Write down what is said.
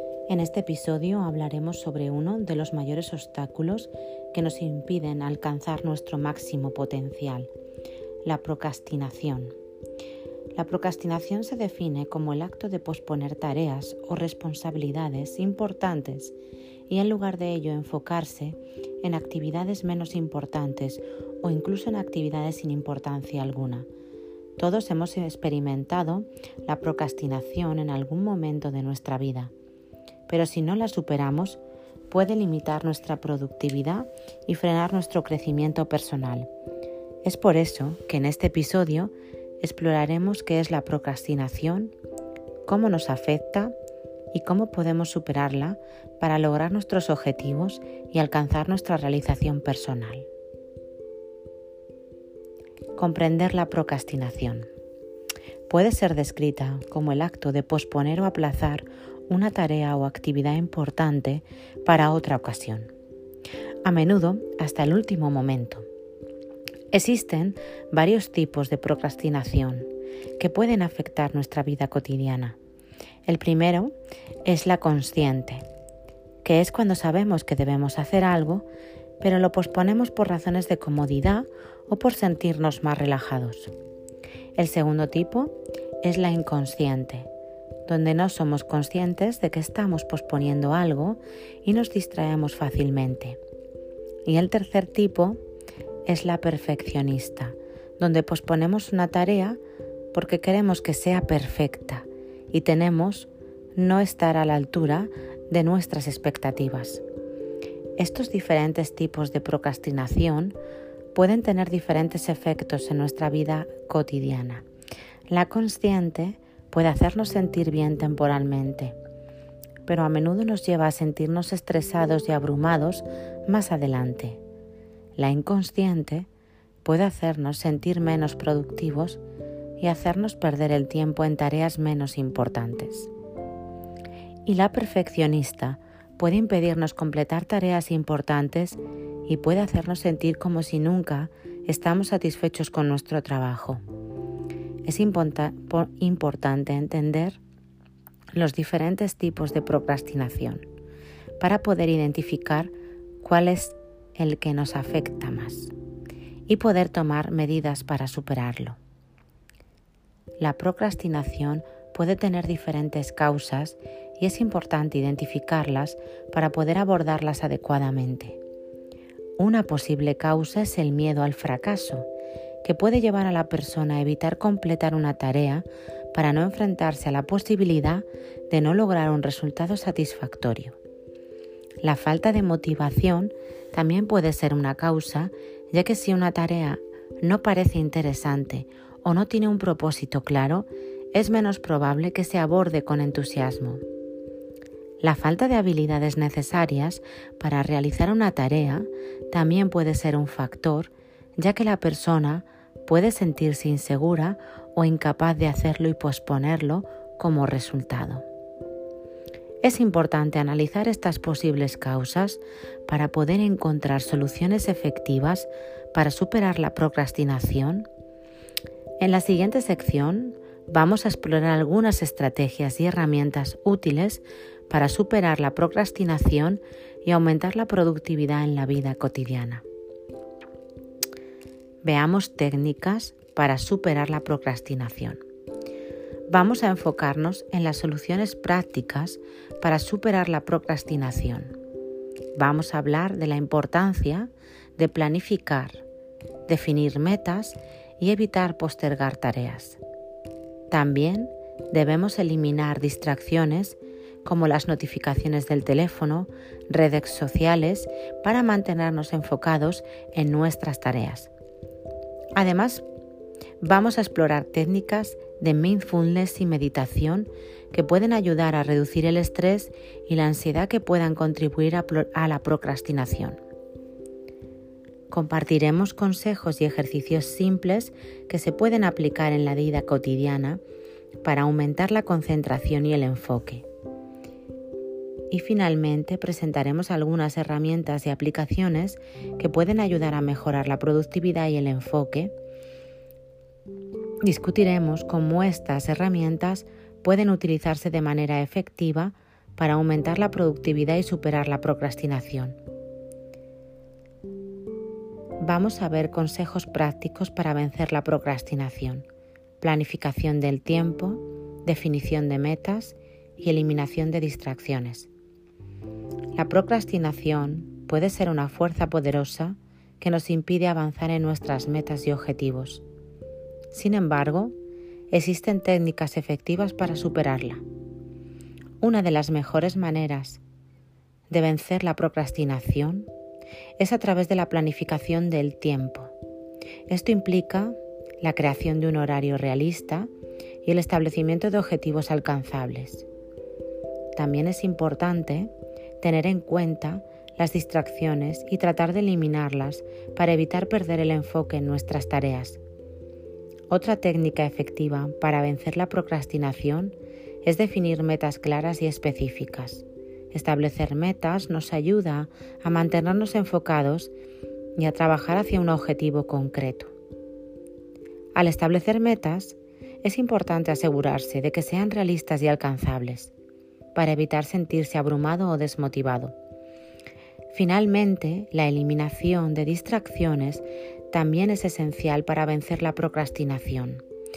En este episodio hablaremos sobre uno de los mayores obstáculos que nos impiden alcanzar nuestro máximo potencial, la procrastinación. La procrastinación se define como el acto de posponer tareas o responsabilidades importantes y en lugar de ello enfocarse en actividades menos importantes o incluso en actividades sin importancia alguna todos hemos experimentado la procrastinación en algún momento de nuestra vida, pero si no la superamos, puede limitar nuestra productividad y frenar nuestro crecimiento personal. Es por eso que en este episodio exploraremos qué es la procrastinación, cómo nos afecta y cómo podemos superarla para lograr nuestros objetivos y alcanzar nuestra realización personal. Comprender la procrastinación. Puede ser descrita como el acto de posponer o aplazar una tarea o actividad importante para otra ocasión, a menudo hasta el último momento. Existen varios tipos de procrastinación que pueden afectar nuestra vida cotidiana. El primero es la consciente, que es cuando sabemos que debemos hacer algo, pero lo posponemos por razones de comodidad o por sentirnos más relajados. El segundo tipo es la inconsciente, donde no somos conscientes de que estamos posponiendo algo y nos distraemos fácilmente. Y el tercer tipo es la perfeccionista, donde posponemos una tarea porque queremos que sea perfecta y tenemos no estar a la altura de nuestras expectativas. Estos diferentes tipos de procrastinación pueden tener diferentes efectos en nuestra vida cotidiana. La consciente puede hacernos sentir bien temporalmente, pero a menudo nos lleva a sentirnos estresados y abrumados más adelante. La inconsciente puede hacernos sentir menos productivos y hacernos perder el tiempo en tareas menos importantes. Y la perfeccionista puede impedirnos completar tareas importantes y puede hacernos sentir como si nunca estamos satisfechos con nuestro trabajo. Es importante entender los diferentes tipos de procrastinación para poder identificar cuál es el que nos afecta más y poder tomar medidas para superarlo. La procrastinación puede tener diferentes causas y es importante identificarlas para poder abordarlas adecuadamente. Una posible causa es el miedo al fracaso, que puede llevar a la persona a evitar completar una tarea para no enfrentarse a la posibilidad de no lograr un resultado satisfactorio. La falta de motivación también puede ser una causa, ya que si una tarea no parece interesante o no tiene un propósito claro, es menos probable que se aborde con entusiasmo. La falta de habilidades necesarias para realizar una tarea también puede ser un factor, ya que la persona puede sentirse insegura o incapaz de hacerlo y posponerlo como resultado. Es importante analizar estas posibles causas para poder encontrar soluciones efectivas para superar la procrastinación. En la siguiente sección vamos a explorar algunas estrategias y herramientas útiles para superar la procrastinación y aumentar la productividad en la vida cotidiana. Veamos técnicas para superar la procrastinación. Vamos a enfocarnos en las soluciones prácticas para superar la procrastinación. Vamos a hablar de la importancia de planificar, definir metas y evitar postergar tareas. También debemos eliminar distracciones como las notificaciones del teléfono, redes sociales, para mantenernos enfocados en nuestras tareas. Además, vamos a explorar técnicas de mindfulness y meditación que pueden ayudar a reducir el estrés y la ansiedad que puedan contribuir a, la procrastinación. Compartiremos consejos y ejercicios simples que se pueden aplicar en la vida cotidiana para aumentar la concentración y el enfoque Y finalmente presentaremos algunas herramientas y aplicaciones que pueden ayudar a mejorar la productividad y el enfoque. Discutiremos cómo estas herramientas pueden utilizarse de manera efectiva para aumentar la productividad y superar la procrastinación. Vamos a ver consejos prácticos para vencer la procrastinación, planificación del tiempo, definición de metas y eliminación de distracciones. La procrastinación puede ser una fuerza poderosa que nos impide avanzar en nuestras metas y objetivos. Sin embargo, existen técnicas efectivas para superarla. Una de las mejores maneras de vencer la procrastinación es a través de la planificación del tiempo. Esto implica la creación de un horario realista y el establecimiento de objetivos alcanzables. También es importante tener en cuenta las distracciones y tratar de eliminarlas para evitar perder el enfoque en nuestras tareas. Otra técnica efectiva para vencer la procrastinación es definir metas claras y específicas. Establecer metas nos ayuda a mantenernos enfocados y a trabajar hacia un objetivo concreto. Al establecer metas, es importante asegurarse de que sean realistas y alcanzables para evitar sentirse abrumado o desmotivado. Finalmente, la eliminación de distracciones también es esencial para vencer la procrastinación.